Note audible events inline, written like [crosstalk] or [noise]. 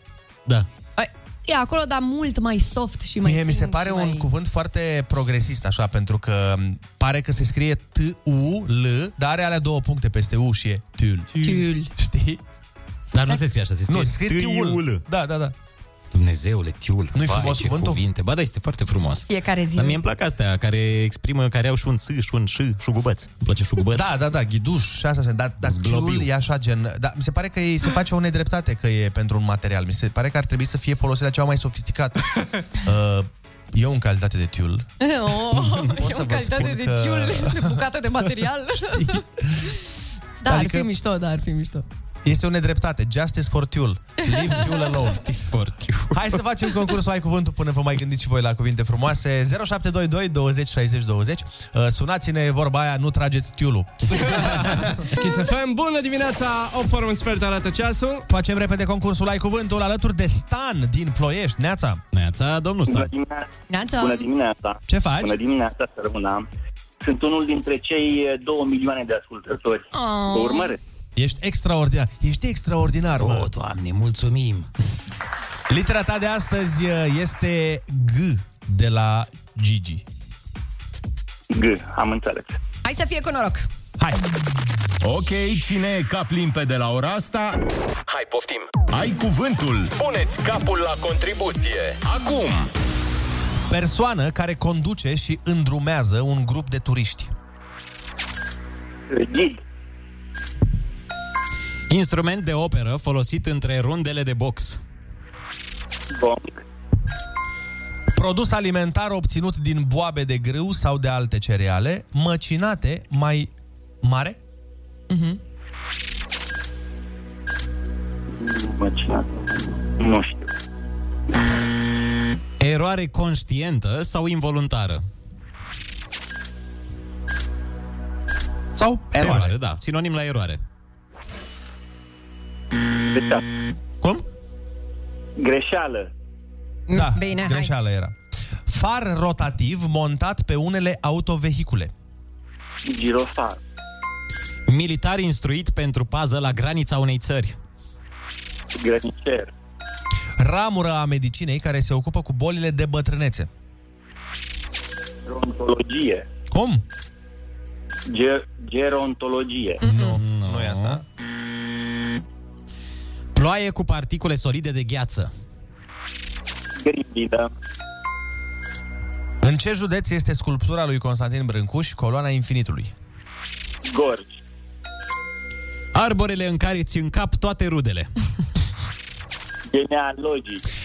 Da. Ai, E acolo, dar mult mai soft și mai Mie mi se pink pare și un mai... cuvânt foarte progresist, așa, pentru că m, pare că se scrie T-U-L, dar are alea două puncte peste U și e Tul. Tul. Știi? Dar nu se scrie așa, se scrie, Nu, se scrie T-U-L. Da, da, da. Dumnezeule, tiul. Nu-i Vai, frumos ce cuvântul? cuvinte. Ba da, este foarte frumos. Fiecare zi. Dar mie îmi plac astea care exprimă, care au și un ț, și un ș, șugubăț. Îmi place șugubăț. Da, da, da, ghiduș și asta, dar da, schiul e așa gen... Da, mi se pare că ei se face o nedreptate că e pentru un material. Mi se pare că ar trebui să fie folosirea ceva mai [laughs] sofisticat. uh, eu, în calitate de tiul, [laughs] Oh, Pot e să [laughs] o vă calitate spun de că- tiul, de bucată de material. [laughs] da, Adică- ar fi mișto, da, ar fi mișto. este o nedreptate. Justice for tiul. Leave tiul alone. Justice for tiul. Hai să facem concursul Ai Cuvântul până vă mai gândiți și voi la cuvinte frumoase. 0722 20 60 20. Uh, Sunați-ne vorba aia, nu trageți tiulul. [laughs] Kiss FM, bună dimineața, 8 fără un sfert arată ceasul. Facem repede concursul Ai Cuvântul alături de Stan din Ploiești. Neața. Neața, domnul Stan. Neața. Bună dimineața! Ce faci? Bună dimineața, să rămână. Sunt unul dintre cei 2 milioane de ascultători. Oh. Vă urmăresc! Ești extraordinar. Ești extraordinar, mă. O, Doamne, mulțumim. Litera ta de astăzi uh, este G de la Gigi. G, am înțeles. Hai să fie cu noroc. Hai! Ok, cine e cap limpede la ora asta? Hai, poftim! Ai cuvântul! Puneți capul la contribuție! Acum! Persoană care conduce și îndrumează un grup de turiști. Ghid, Instrument de operă folosit între rundele de box. bong, Produs alimentar obținut din boabe de grâu sau de alte cereale, măcinate mai mare? măcinat. Nu știu. Eroare conștientă sau involuntară? Sau eroare. eroare da. Sinonim la eroare. Deci, Cum? greșeală. Da, Bine, hai. greșeală era. Far rotativ montat pe unele autovehicule. Girofar. Militar instruit pentru pază la granița unei țări. Grănicer. Ramură a medicinei care se ocupă cu bolile de bătrânețe. Gerontologie. Cum? Ge- gerontologie. Nu, nu e asta. Ploaie cu particule solide de gheață. Grindină. În ce județ este sculptura lui Constantin Brâncuș, coloana infinitului? Gorgi. Arborele în care ți în cap toate rudele. Genealogic.